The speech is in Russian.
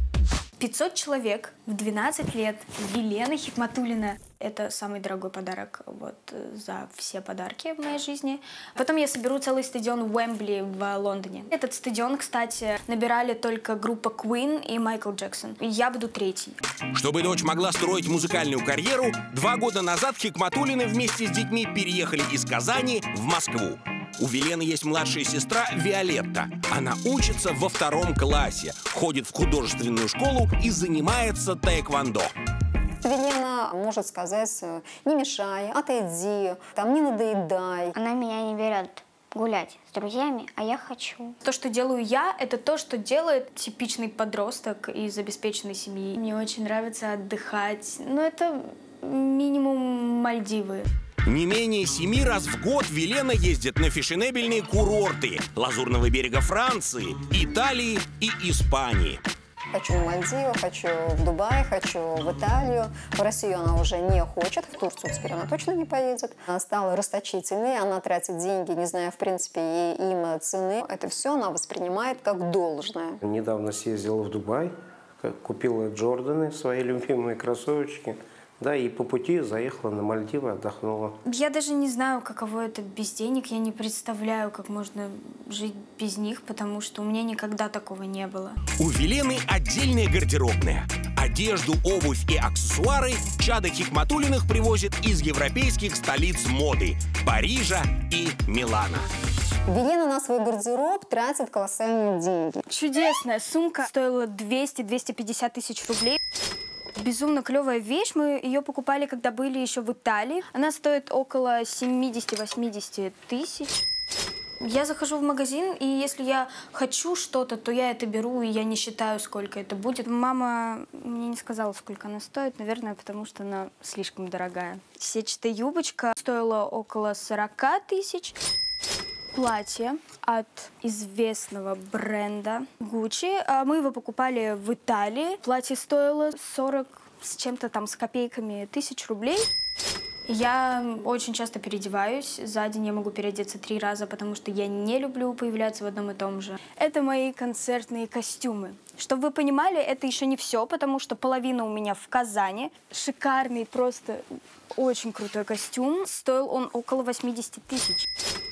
500 человек в 12 лет. Елена Хикматулина. Это самый дорогой подарок вот, за все подарки в моей жизни. Потом я соберу целый стадион Уэмбли в Лондоне. Этот стадион, кстати, набирали только группа Queen и Майкл Джексон. Я буду третий. Чтобы дочь могла строить музыкальную карьеру, два года назад Хикматулины вместе с детьми переехали из Казани в Москву. У Велены есть младшая сестра Виолетта. Она учится во втором классе, ходит в художественную школу и занимается тэквондо. Велена может сказать, не мешай, отойди, там не надоедай. Она меня не берет гулять с друзьями, а я хочу. То, что делаю я, это то, что делает типичный подросток из обеспеченной семьи. Мне очень нравится отдыхать. Но это минимум Мальдивы. Не менее семи раз в год Велена ездит на фешенебельные курорты Лазурного берега Франции, Италии и Испании. Хочу в Мальдивы, хочу в Дубай, хочу в Италию. В Россию она уже не хочет, в Турцию теперь она точно не поедет. Она стала расточительной, она тратит деньги, не зная, в принципе, им цены. Это все она воспринимает как должное. Недавно съездила в Дубай, купила Джорданы, свои любимые кроссовочки – да, и по пути заехала на Мальдивы, отдохнула. Я даже не знаю, каково это без денег. Я не представляю, как можно жить без них, потому что у меня никогда такого не было. У Велены отдельная гардеробная. Одежду, обувь и аксессуары чада Хикматулиных привозят из европейских столиц моды – Парижа и Милана. Велена на свой гардероб тратит колоссальные деньги. Чудесная сумка стоила 200-250 тысяч рублей безумно клевая вещь. Мы ее покупали, когда были еще в Италии. Она стоит около 70-80 тысяч. Я захожу в магазин, и если я хочу что-то, то я это беру, и я не считаю, сколько это будет. Мама мне не сказала, сколько она стоит, наверное, потому что она слишком дорогая. Сетчатая юбочка стоила около 40 тысяч. Платье от известного бренда Gucci. А Мы его покупали в Италии. Платье стоило 40 с чем-то там, с копейками тысяч рублей. Я очень часто переодеваюсь. За день я могу переодеться три раза, потому что я не люблю появляться в одном и том же. Это мои концертные костюмы. Чтобы вы понимали, это еще не все, потому что половина у меня в Казани. Шикарный, просто очень крутой костюм. Стоил он около 80 тысяч.